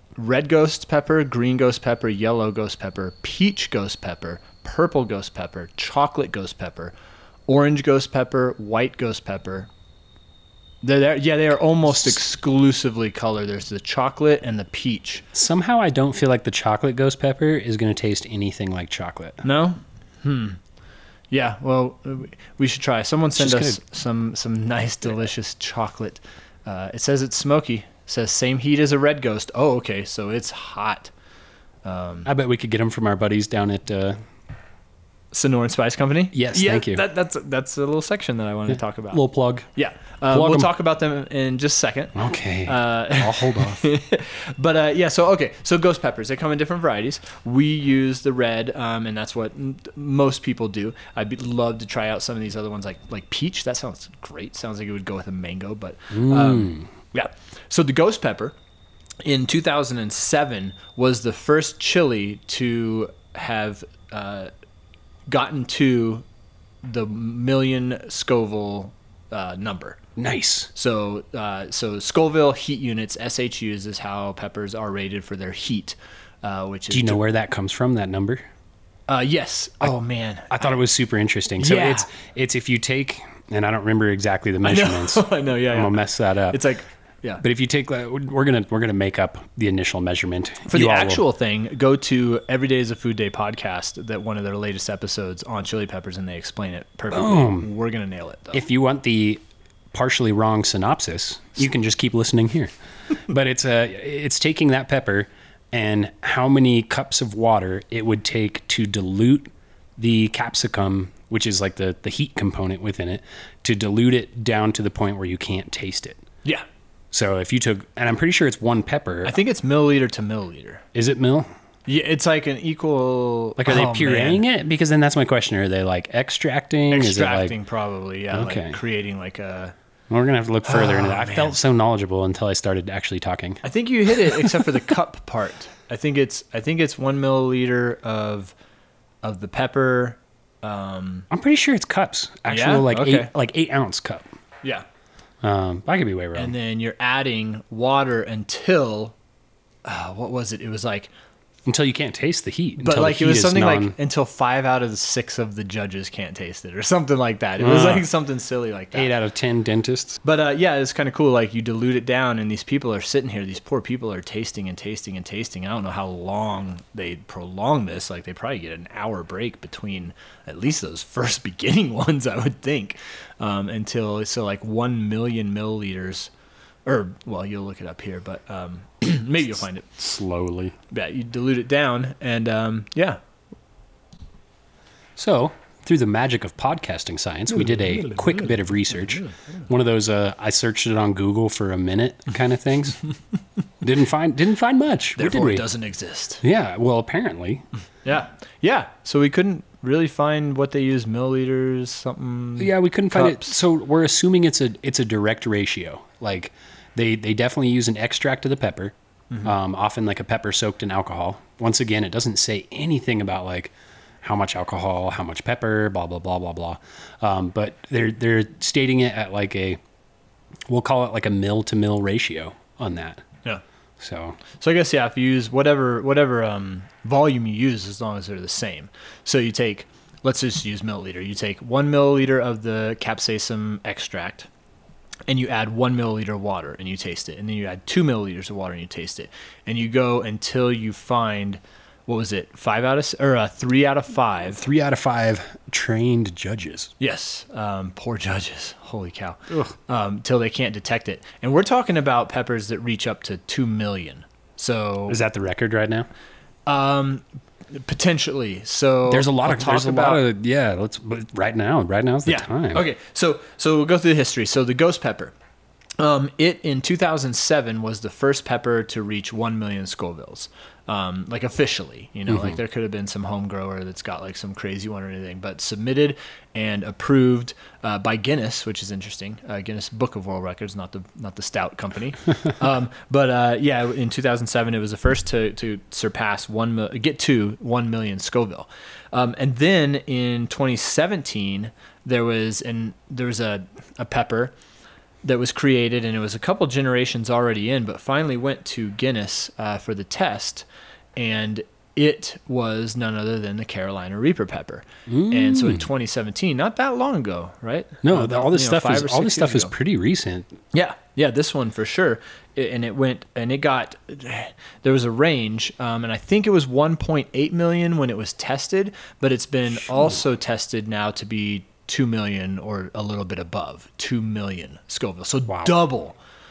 red ghost pepper, green ghost pepper, yellow ghost pepper, peach ghost pepper, purple ghost pepper, chocolate ghost pepper, orange ghost pepper, white ghost pepper. They're, they're, yeah, they are almost exclusively color. There's the chocolate and the peach. Somehow I don't feel like the chocolate ghost pepper is going to taste anything like chocolate. No. Hmm. Yeah. Well, uh, we should try. Someone send just us some some nice, delicious chocolate. Uh, it says it's smoky. It says same heat as a red ghost. Oh, okay. So it's hot. Hmm. I bet we could get them from our buddies down at. Uh, Sonoran Spice Company. Yes, Yeah, thank you. That, that's that's a little section that I wanted to talk about. little plug. yeah. Uh, plug we'll 'em. talk about them in just a second. Okay, Uh, I'll hold off. but uh, yeah, so okay, so ghost peppers they come in different varieties. We use the red, um, and that's what m- most people do. I'd be, love to try out some of these other ones, like like peach. That sounds great. Sounds like it would go with a mango, but um, yeah. So the ghost pepper in 2007 was the first chili to have uh, gotten to the million Scoville uh, number. nice. So, uh, so Scoville heat units (SHUs) is how peppers are rated for their heat, uh, which is Do you know where that comes from? That number? Uh, yes. Oh man, I thought it was super interesting. So Yeah. it's it's if you take, and I don't remember exactly the I measurements. know. I know. I'm Yeah, gonna yeah. mess that up. It's like, yeah. but if you take, like, we're gonna we're gonna make up the initial measurement for You the all will- actual thing, go to Every Day is a Food Day podcast. That one of their latest episodes on chili peppers, and they explain it perfectly. We're gonna nail it though. if you want the partially wrong synopsis, you can just keep listening here. but it's uh, it's taking that pepper and how many cups of water it would take to dilute the capsicum, which is like the the heat component within it, to dilute it down to the point where you can't taste it. yeah, So if you took, and I'm pretty sure it's one pepper. I think it's milliliter to milliliter. Is it mill? Yeah, it's like an equal. Like, are they oh, pureeing man. it? Because then that's my question. Are they like extracting? Is it Extracting, like, probably. Yeah, Okay. like creating like a. well, we're going to have to look further into that. I Oh, man. felt so knowledgeable until I started actually talking. I think you hit it, except for the cup part. I think it's I think it's one milliliter of of the pepper. Um, I'm pretty sure it's cups, actual Yeah? like Okay. eight, like eight ounce cup. yeah, Um, but I could be way wrong. and then you're adding water until uh, what was it? It was like, until you can't taste the heat. but until like the it was heat is something known. like until five out of the six of the judges can't taste it or something like that. It was Ah. like something silly like that. eight out of ten dentists. But uh, yeah, it's kind of cool. Like you dilute it down, and these people are sitting here. These poor people are tasting and tasting and tasting. I don't know how long they prolong this. Like they probably get an hour break between at least those first beginning ones, I would think, um, until so like one million milliliters, or well, you'll look it up here, but um, maybe you'll find it. Slowly. Yeah, you dilute it down, and um, yeah, So, through the magic of podcasting science, we did a quick bit of research. One of those uh, I searched it on Google for a minute kind of things. didn't find didn't find much. What did therefore we? it doesn't exist. Yeah, well, apparently. Yeah, yeah. So we couldn't really find what they use milliliters, something. Yeah, we couldn't find Cups. it. So we're assuming it's a it's a direct ratio. Like they they definitely use an extract of the pepper, Mm-hmm. um, often like a pepper soaked in alcohol. Once again, it doesn't say anything about like how much alcohol, how much pepper, blah blah blah blah blah. Um, but they're they're stating it at like a we'll call it like a mill to mill ratio on that. Yeah. So So I guess yeah, if you use whatever whatever um, volume you use, as long as they're the same. So you take, let's just use milliliter. You take one milliliter of the capsaicin extract, and you add one milliliter of water, and you taste it. And then you add two milliliters of water, and you taste it. And you go until you find, what was it, five out of s- or uh, three out of five three out of five trained judges. Yes, um, poor judges. Holy cow! Um, till they can't detect it, and we're talking about peppers that reach up to two million. So Is that the record right now? potentially, so There's a lot I'll of there's a lot of yeah. Let's but right now. Right now's the yeah. time. Okay, so so we'll go through the history. So the ghost pepper, um, it in 2007 was the first pepper to reach 1 million Scovilles, um, like officially. You know, like there could have been some home grower that's got like some crazy one or anything, but submitted and approved uh, by Guinness, which is interesting. Uh, Guinness Book of World Records, not the not the stout company. um, but uh, yeah, in 2007 it was the first to to surpass one mil- get to 1 million Scoville, um, and then in 2017 there was an there was a a pepper that was created, and it was a couple generations already in, but finally went to Guinness uh, for the test, and it was none other than the Carolina Reaper pepper. And so in 2017, not that long ago, right? Mm. No, Uh, the, all this you know, stuff five is or all this six years stuff is ago. pretty recent. Yeah, yeah, this one for sure. I- And it went, and it got, there was a range, um, and I think it was 1.8 million when it was tested, but it's been also tested now to be 2 million or a little bit above 2 million Scoville. So double